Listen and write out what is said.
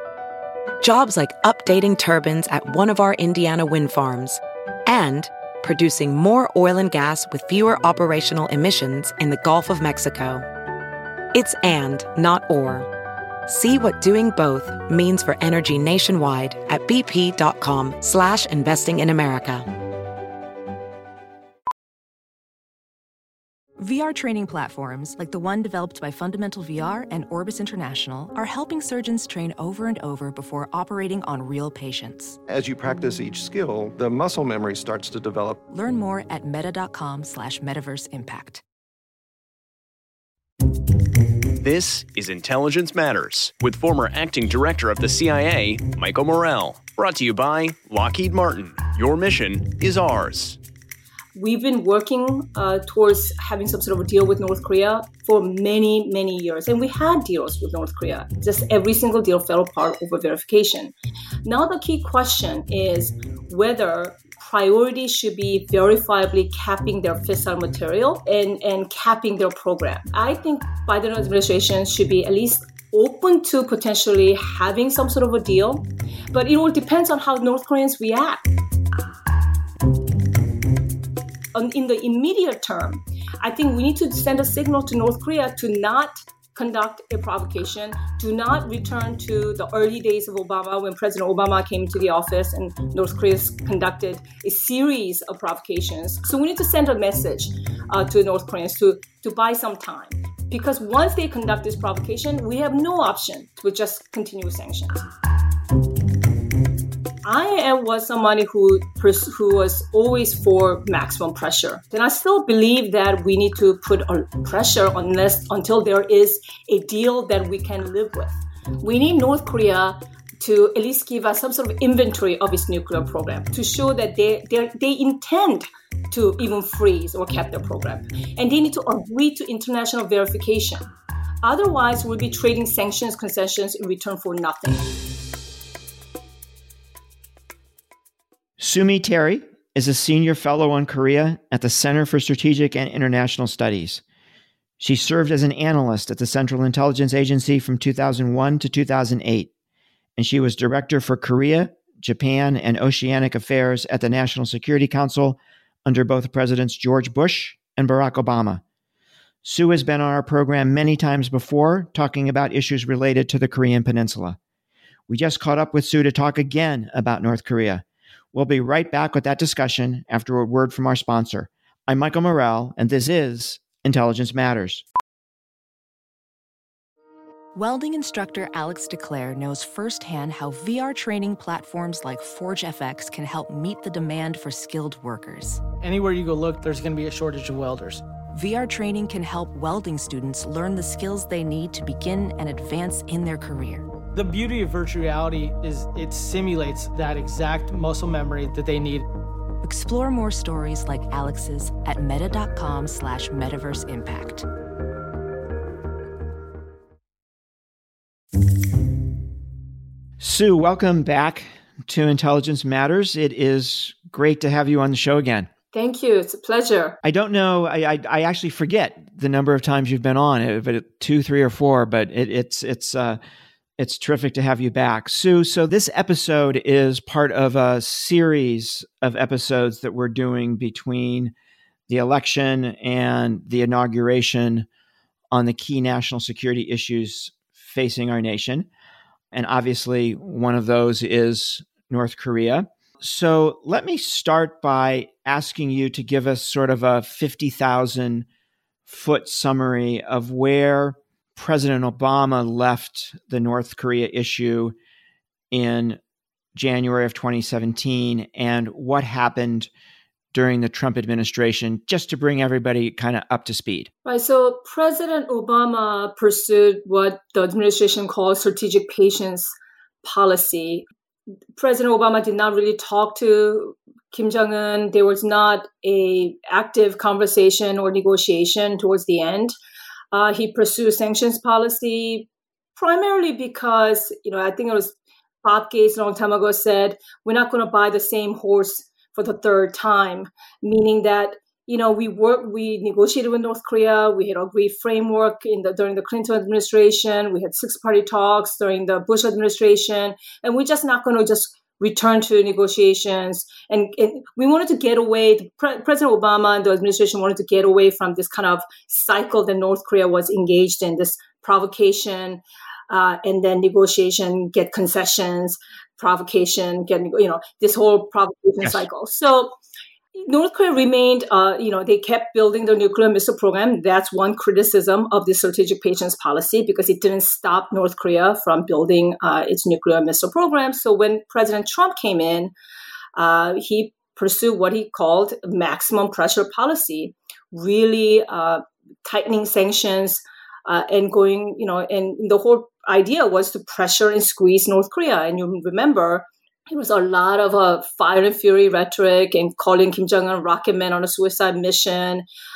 Jobs like updating turbines at one of our Indiana wind farms and producing more oil and gas with fewer operational emissions in the Gulf of Mexico. It's and, not or. See what doing both means for energy nationwide at bp.com slash investing in America. VR training platforms, like the one developed by Fundamental VR and Orbis International, are helping surgeons train over and over before operating on real patients. As you practice each skill, the muscle memory starts to develop. Learn more at meta.com slash metaverse impact. This is Intelligence Matters with former acting director of the CIA, Michael Morell. Brought to you by Lockheed Martin. Your mission is ours. We've been working uh, towards having some sort of a deal with North Korea for many, many years. And we had deals with North Korea. Just every single deal fell apart over verification. Now, the key question is whether priority should be verifiably capping their fissile material and, and capping their program. I think Biden administration should be at least open to potentially having some sort of a deal, but it all depends on how North Koreans react in the immediate term, I think we need to send a signal to North Korea to not conduct a provocation, do not return to the early days of Obama when President Obama came to the office and North Korea conducted a series of provocations. So we need to send a message uh, to North Koreans to, to buy some time. Because once they conduct this provocation, we have no option to just continue sanctions. I am was somebody who who was always for maximum pressure. And I still believe that we need to put pressure on this until there is a deal that we can live with. We need North Korea to at least give us some sort of inventory of its nuclear program to show that they they intend to even freeze or cap their program. And they need to agree to international verification. Otherwise, we'll be trading sanctions concessions in return for nothing. Sue Mi Terry is a senior fellow on Korea at the Center for Strategic and International Studies. She served as an analyst at the Central Intelligence Agency from 2001 to 2008, and she was director for Korea, Japan, and Oceanic Affairs at the National Security Council under both Presidents George Bush and Barack Obama. Sue has been on our program many times before, talking about issues related to the Korean Peninsula. We just caught up with Sue to talk again about North Korea We'll be right back with that discussion after a word from our sponsor. I'm Michael Morell, and this is Intelligence Matters. Welding instructor Alex DeClaire knows firsthand how VR training platforms like ForgeFX can help meet the demand for skilled workers. Anywhere you go look, there's going to be a shortage of welders. VR training can help welding students learn the skills they need to begin and advance in their career. The beauty of virtual reality is it simulates that exact muscle memory that they need. Explore more stories like Alex's at meta.com slash metaverse impact. Sue, welcome back to Intelligence Matters. It is great to have you on the show again. Thank you. It's a pleasure. I don't know. I, I, I actually forget the number of times you've been on, but two, three, or four. But it, it's it's uh, it's terrific to have you back. Sue, so this episode is part of a series of episodes that we're doing between the election and the inauguration on the key national security issues facing our nation. And obviously, one of those is North Korea. So let me start by asking you to give us sort of a 50,000 foot summary of where President Obama left the North Korea issue in January of 2017 and what happened during the Trump administration, just to bring everybody kind of up to speed. Right. So President Obama pursued what the administration calls strategic patience policy. President Obama did not really talk to Kim Jong Un. There was not a active conversation or negotiation towards the end. Uh, he pursued sanctions policy primarily because, you know, I think it was Bob Gates a long time ago said, we're not going to buy the same horse for the third time, meaning that you know, we worked, we negotiated with North Korea. We had agreed framework in the during the Clinton administration. We had six party talks during the Bush administration, and we're just not going to just return to negotiations. And, and we wanted to get away. Pre- President Obama and the administration wanted to get away from this kind of cycle that North Korea was engaged in. This provocation, uh, and then negotiation, get concessions, provocation, get you know this whole provocation yes. cycle. So North Korea remained, uh, you know, they kept building the nuclear missile program. That's one criticism of the strategic patience policy because it didn't stop North Korea from building uh, its nuclear missile program. So when President Trump came in, uh, he pursued what he called maximum pressure policy, really uh, tightening sanctions uh, and going, you know, and the whole idea was to pressure and squeeze North Korea. And you remember there was a lot of uh, fire and fury rhetoric and calling Kim Jong Un rocket man on a suicide mission.